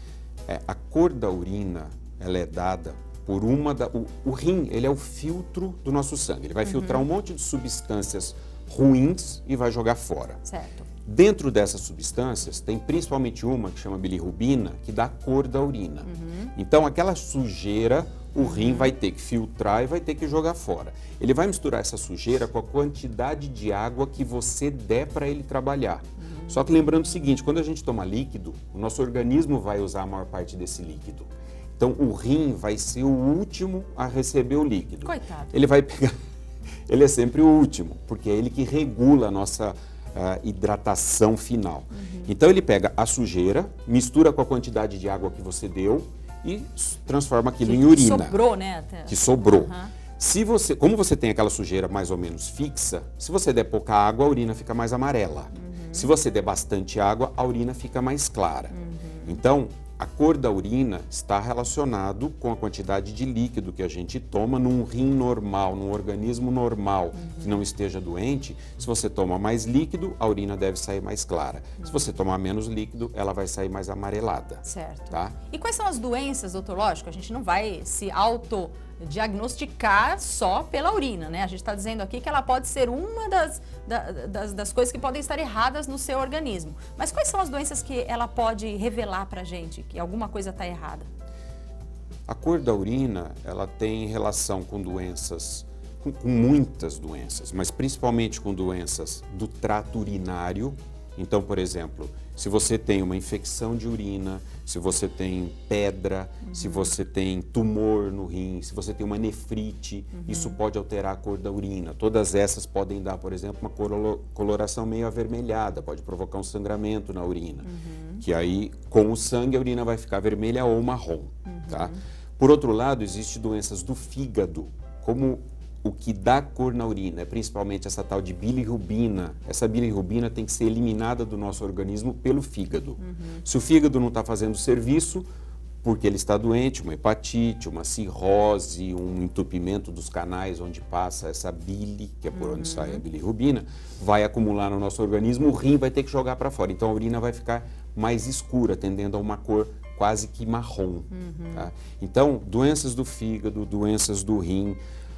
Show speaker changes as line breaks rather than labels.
É, a cor da urina, ela é dada por uma da... O, o rim, ele é o filtro do nosso sangue. Ele vai uhum. filtrar um monte de substâncias ruins e vai jogar fora.
Certo.
Dentro dessas substâncias, tem principalmente uma que chama bilirrubina, que dá a cor da urina. Uhum. Então, aquela sujeira, o rim uhum. vai ter que filtrar e vai ter que jogar fora. Ele vai misturar essa sujeira com a quantidade de água que você der para ele trabalhar. Só que lembrando o seguinte, quando a gente toma líquido, o nosso organismo vai usar a maior parte desse líquido. Então o rim vai ser o último a receber o líquido.
Coitado.
Ele vai pegar, ele é sempre o último, porque é ele que regula a nossa uh, hidratação final. Uhum. Então ele pega a sujeira, mistura com a quantidade de água que você deu e transforma aquilo
que
em urina.
Que sobrou, né? Até.
Que sobrou. Uhum. Se você, como você tem aquela sujeira mais ou menos fixa, se você der pouca água, a urina fica mais amarela. Uhum. Se você der bastante água, a urina fica mais clara. Uhum. Então, a cor da urina está relacionado com a quantidade de líquido que a gente toma num rim normal, num organismo normal uhum. que não esteja doente. Se você toma mais líquido, a urina deve sair mais clara. Uhum. Se você tomar menos líquido, ela vai sair mais amarelada.
Certo.
Tá?
E quais são as doenças, doutor? Lógico, a gente não vai se auto diagnosticar só pela urina, né? A gente está dizendo aqui que ela pode ser uma das, das, das, coisas que podem estar erradas no seu organismo. Mas quais são as doenças que ela pode revelar para a gente que alguma coisa está errada?
A cor da urina, ela tem relação com doenças, com, com muitas doenças, mas principalmente com doenças do trato urinário. Então, por exemplo, se você tem uma infecção de urina, se você tem pedra, uhum. se você tem tumor no rim, se você tem uma nefrite, uhum. isso pode alterar a cor da urina. Todas essas podem dar, por exemplo, uma coloração meio avermelhada, pode provocar um sangramento na urina, uhum. que aí com o sangue a urina vai ficar vermelha ou marrom, tá? Uhum. Por outro lado, existem doenças do fígado, como o que dá cor na urina é principalmente essa tal de bilirrubina. Essa bilirrubina tem que ser eliminada do nosso organismo pelo fígado. Uhum. Se o fígado não está fazendo serviço, porque ele está doente, uma hepatite, uma cirrose, um entupimento dos canais onde passa essa bile, que é por uhum. onde sai a bilirrubina, vai acumular no nosso organismo, o rim vai ter que jogar para fora. Então a urina vai ficar mais escura, tendendo a uma cor quase que marrom. Uhum. Tá? Então, doenças do fígado, doenças do rim,